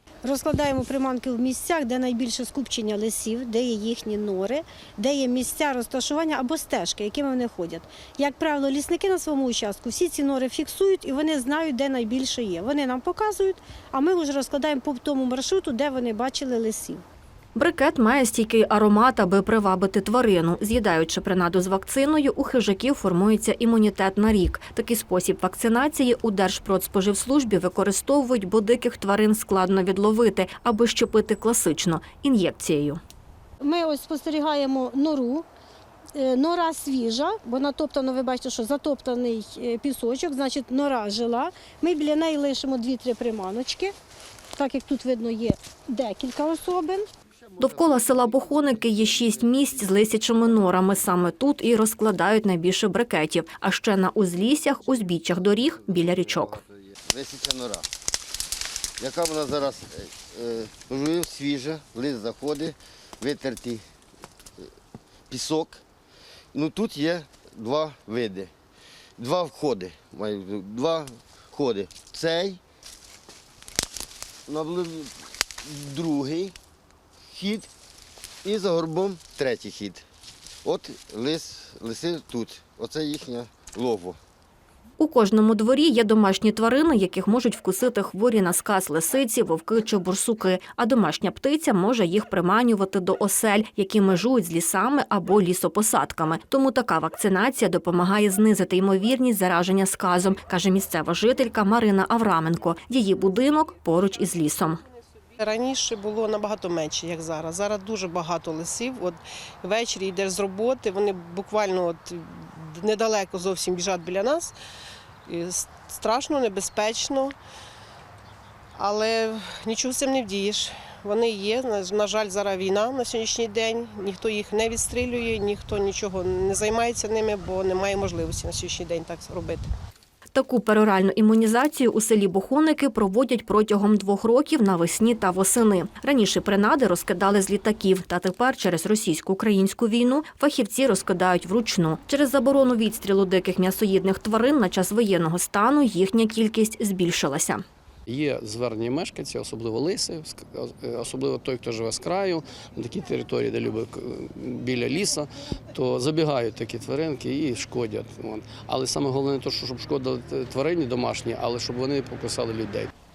Розкладаємо приманки в місцях, де найбільше скупчення лисів, де є їхні нори, де є місця розташування або стежки, якими вони ходять. Як правило, лісники на своєму участку всі ці нори фіксують і вони знають, де найбільше є. Вони нам показують, а ми вже розкладаємо по тому маршруту, де вони бачили лисів. Брикет має стійкий аромат, аби привабити тварину. З'їдаючи принаду з вакциною, у хижаків формується імунітет на рік. Такий спосіб вакцинації у Держпродспоживслужбі використовують, бо диких тварин складно відловити, аби щепити класично ін'єкцією. Ми ось спостерігаємо нору. Е, Нора свіжа, бо натоптано, ви бачите, що затоптаний е, пісочок, значить нора жила. Ми біля неї лишимо дві-три приманочки. Так як тут видно, є декілька особин. Довкола села Бохоники є шість місць з лисячими норами. Саме тут і розкладають найбільше брикетів. А ще на узліссях, узбіччях доріг біля річок. Лисиця нора. Яка вона зараз е, е, свіжа, лист заходить, витертий е, пісок. Ну тут є два види, два входи. Два входи. Цей, другий хід і за горбом третій хід. От лис, лиси тут. Оце їхнє лово. У кожному дворі є домашні тварини, яких можуть вкусити хворі на сказ лисиці, вовки чи бурсуки. А домашня птиця може їх приманювати до осель, які межують з лісами або лісопосадками. Тому така вакцинація допомагає знизити ймовірність зараження сказом, каже місцева жителька Марина Авраменко. Її будинок поруч із лісом. Раніше було набагато менше, як зараз. Зараз дуже багато лисів. От ввечері йдеш з роботи, вони буквально от недалеко зовсім біжать біля нас. І страшно, небезпечно, але нічого з цим не вдієш. Вони є. На- жаль, зараз війна на сьогоднішній день. Ніхто їх не відстрілює, ніхто нічого не займається ними, бо немає можливості на сьогоднішній день так робити. Таку пероральну імунізацію у селі Бухуники проводять протягом двох років навесні та восени. Раніше принади розкидали з літаків, та тепер через російсько-українську війну фахівці розкидають вручну. Через заборону відстрілу диких м'ясоїдних тварин на час воєнного стану їхня кількість збільшилася. Є звернення мешканців, особливо лиси, е, особливо той, хто живе з краю, на такій території, де любить біля ліса, то забігають такі тваринки і шкодять. Але саме головне, то, що щоб шкодили тварині домашні, але щоб вони покусали людей.